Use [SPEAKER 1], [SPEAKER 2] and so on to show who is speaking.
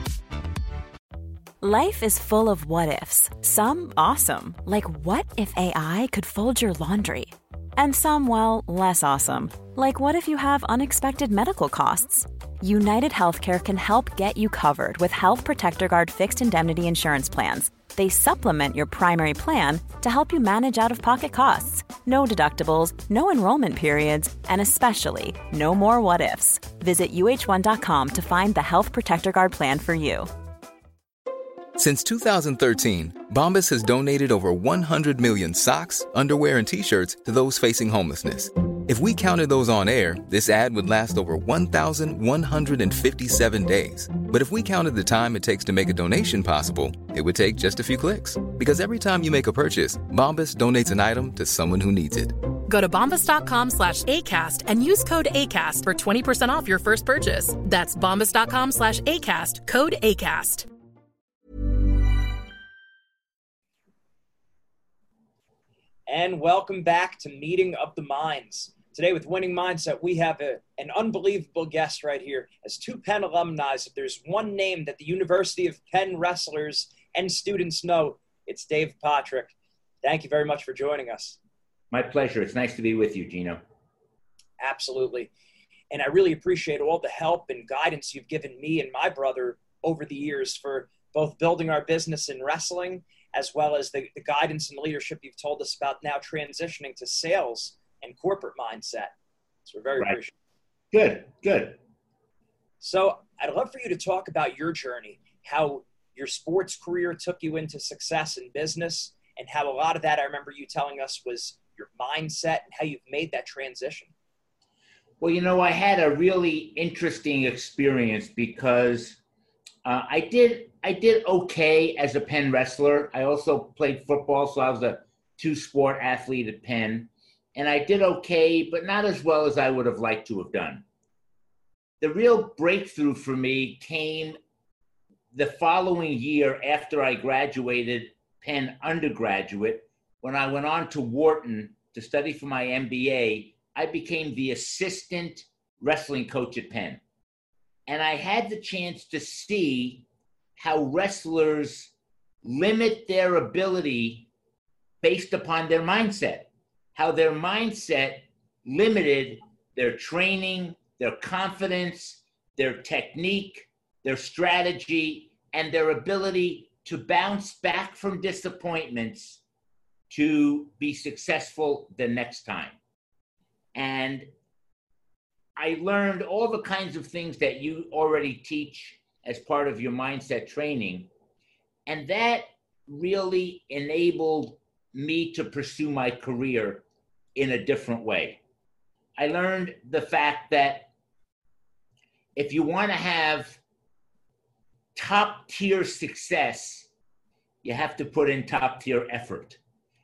[SPEAKER 1] Life is full of what ifs. Some awesome, like what if AI could fold your laundry? And some, well, less awesome, like what if you have unexpected medical costs? United Healthcare can help get you covered with Health Protector Guard fixed indemnity insurance plans. They supplement your primary plan to help you manage out of pocket costs. No deductibles, no enrollment periods, and especially no more what ifs. Visit uh1.com to find the Health Protector Guard plan for you.
[SPEAKER 2] Since 2013, Bombas has donated over 100 million socks, underwear, and t shirts to those facing homelessness. If we counted those on air, this ad would last over 1,157 days. But if we counted the time it takes to make a donation possible, it would take just a few clicks. Because every time you make a purchase, Bombas donates an item to someone who needs it.
[SPEAKER 3] Go to bombas.com slash ACAST and use code ACAST for 20% off your first purchase. That's bombas.com slash ACAST, code ACAST.
[SPEAKER 4] And welcome back to Meeting of the Minds. Today, with Winning Mindset, we have a, an unbelievable guest right here. As two Penn alumni, if there's one name that the University of Penn wrestlers and students know, it's Dave Pottruck. Thank you very much for joining us.
[SPEAKER 5] My pleasure. It's nice to be with you, Gino.
[SPEAKER 4] Absolutely. And I really appreciate all the help and guidance you've given me and my brother over the years for both building our business in wrestling as well as the, the guidance and leadership you've told us about now transitioning to sales and corporate mindset. So we're very
[SPEAKER 5] Right.
[SPEAKER 4] appreciative.
[SPEAKER 5] Good, good.
[SPEAKER 4] So I'd love for you to talk about your journey, how your sports career took you into success in business, and how a lot of that I remember you telling us was your mindset and how you've made that transition.
[SPEAKER 5] Well, you know, I had a really interesting experience because uh, I did I did okay as a Penn wrestler. I also played football, so I was a two sport athlete at Penn, and I did okay, but not as well as I would have liked to have done. The real breakthrough for me came the following year after I graduated Penn undergraduate. When I went on to Wharton to study for my MBA, I became the assistant wrestling coach at Penn. And I had the chance to see how wrestlers limit their ability based upon their mindset, how their mindset limited their training, their confidence, their technique, their strategy, and their ability to bounce back from disappointments to be successful the next time. And I learned all the kinds of things that you already teach as part of your mindset training. And that really enabled me to pursue my career in a different way. I learned the fact that if you want to have top tier success, you have to put in top tier effort.